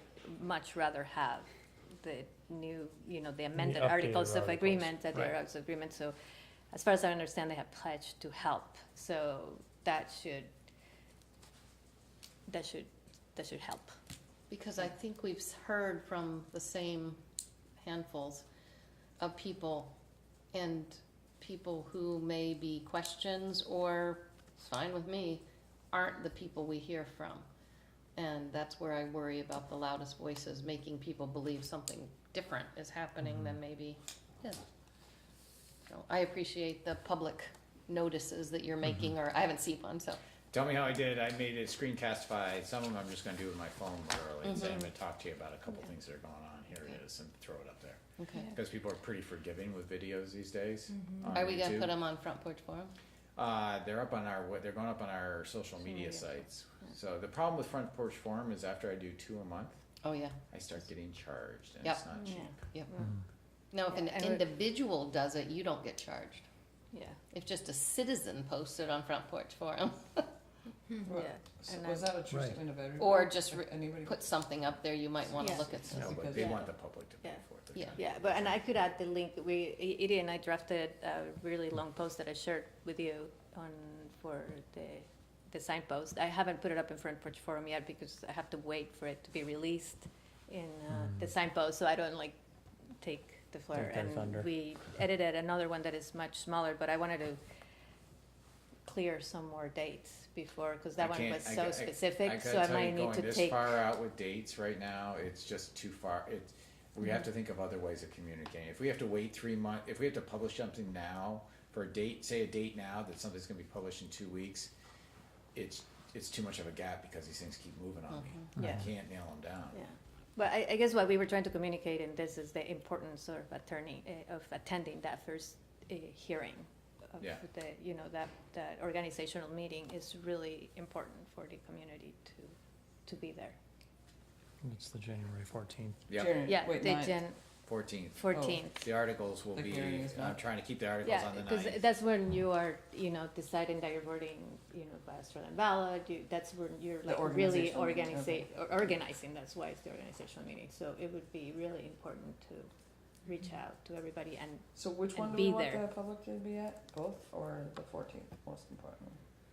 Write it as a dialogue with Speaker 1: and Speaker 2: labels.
Speaker 1: much rather have the new, you know, the amended
Speaker 2: updated
Speaker 1: articles of
Speaker 2: articles,
Speaker 1: agreement, that they're
Speaker 2: right.
Speaker 1: articles of agreement, so as far as I understand, they have pledged to help, so that should, that should, that should help.
Speaker 3: Because I think we've heard from the same handfuls of people and people who may be questions or, it's fine with me, aren't the people we hear from. And that's where I worry about the loudest voices, making people believe something different is happening than maybe is. So I appreciate the public notices that you're making, or I haven't seen one, so.
Speaker 4: Tell me how I did. I made it screencastify. Some of them I'm just gonna do with my phone literally and say,
Speaker 3: Mm-hmm.
Speaker 4: I'm gonna talk to you about a couple things that are going on. Here it is and throw it up there.
Speaker 3: Okay.
Speaker 4: Because people are pretty forgiving with videos these days. on
Speaker 3: Mm-hmm. Are we gonna
Speaker 4: YouTube.
Speaker 3: put them on Front Porch Forum?
Speaker 4: Uh, they're up on our, we- they're going up on our social media
Speaker 3: media.
Speaker 4: sites. So the problem with Front Porch Forum is after I do two a month,
Speaker 3: Oh, yeah.
Speaker 4: I start getting charged and
Speaker 3: Yep.
Speaker 4: it's not cheap.
Speaker 3: Yep. Now, if an
Speaker 1: Yeah, and we-
Speaker 3: individual does it, you don't get charged.
Speaker 1: Yeah,
Speaker 3: If just a citizen posts it on Front porch forum
Speaker 5: Well,
Speaker 1: Yeah,
Speaker 5: so
Speaker 1: and
Speaker 5: Was that a true
Speaker 2: Right.
Speaker 5: statement of everybody?
Speaker 3: Or just re-
Speaker 5: Anybody?
Speaker 3: put something up there, you might want to
Speaker 1: Yeah.
Speaker 3: look at this.
Speaker 4: No, but
Speaker 5: because-
Speaker 4: they
Speaker 1: Yeah.
Speaker 4: want the public to pay
Speaker 1: Yeah.
Speaker 4: for it. They're
Speaker 3: Yeah.
Speaker 4: trying to
Speaker 1: yeah,
Speaker 4: get
Speaker 1: but, and
Speaker 4: some-
Speaker 1: I could add the link, we, I- Edie and I drafted a really long post that I shared with you on, for the, the signpost. I haven't put it up in Front Porch Forum yet because I have to wait for it to be released in, uh, the signpost, so I don't like take the floor.
Speaker 2: Mm. Take their thunder.
Speaker 1: And we edited another one that is much smaller, but I wanted to clear some more dates before, because that
Speaker 4: I
Speaker 1: one
Speaker 4: can't-
Speaker 1: was
Speaker 4: I
Speaker 1: so
Speaker 4: ca- I-
Speaker 1: specific, so
Speaker 4: I
Speaker 1: I
Speaker 4: gotta tell you,
Speaker 1: might need
Speaker 4: going
Speaker 1: to
Speaker 4: this
Speaker 1: take,
Speaker 4: far out with dates right now, it's just too far, it's, we have to think of other ways of communicating. If we have to wait three months, if we have to publish something now for a date, say a date now that something's gonna be published in two weeks, it's, it's too much of a gap because these things keep moving on me. I
Speaker 1: Yeah.
Speaker 4: can't nail them down.
Speaker 1: yeah. But I, I guess what we were trying to communicate in this is the importance of attorney, eh, of attending that first eh, hearing. of
Speaker 4: Yeah.
Speaker 1: The, you know, that, that organizational meeting is really important for the community to, to be there.
Speaker 2: It's the January fourteenth.
Speaker 4: Yeah,
Speaker 5: January-
Speaker 1: Yeah,
Speaker 5: wait,
Speaker 1: the
Speaker 5: ninth.
Speaker 1: Jan
Speaker 4: fourteenth,
Speaker 1: fourteenth.
Speaker 4: the articles will
Speaker 5: The
Speaker 4: be,
Speaker 5: hearing is
Speaker 4: I'm
Speaker 5: not-
Speaker 4: trying to keep the articles
Speaker 1: Yeah,
Speaker 4: Oh, on the
Speaker 1: because
Speaker 4: ninth.
Speaker 1: that's when you are, you know, deciding that you're voting, you know, by Australian ballot, you, that's when you're
Speaker 5: The
Speaker 1: like really
Speaker 5: organizational meeting,
Speaker 1: organizing, organizing, that's why it's the organizational meeting. So it would be really important to reach out to everybody and
Speaker 5: So which
Speaker 1: and
Speaker 5: one do
Speaker 1: be
Speaker 5: we want
Speaker 1: there.
Speaker 5: the public to be at? Both or the fourteenth, most importantly?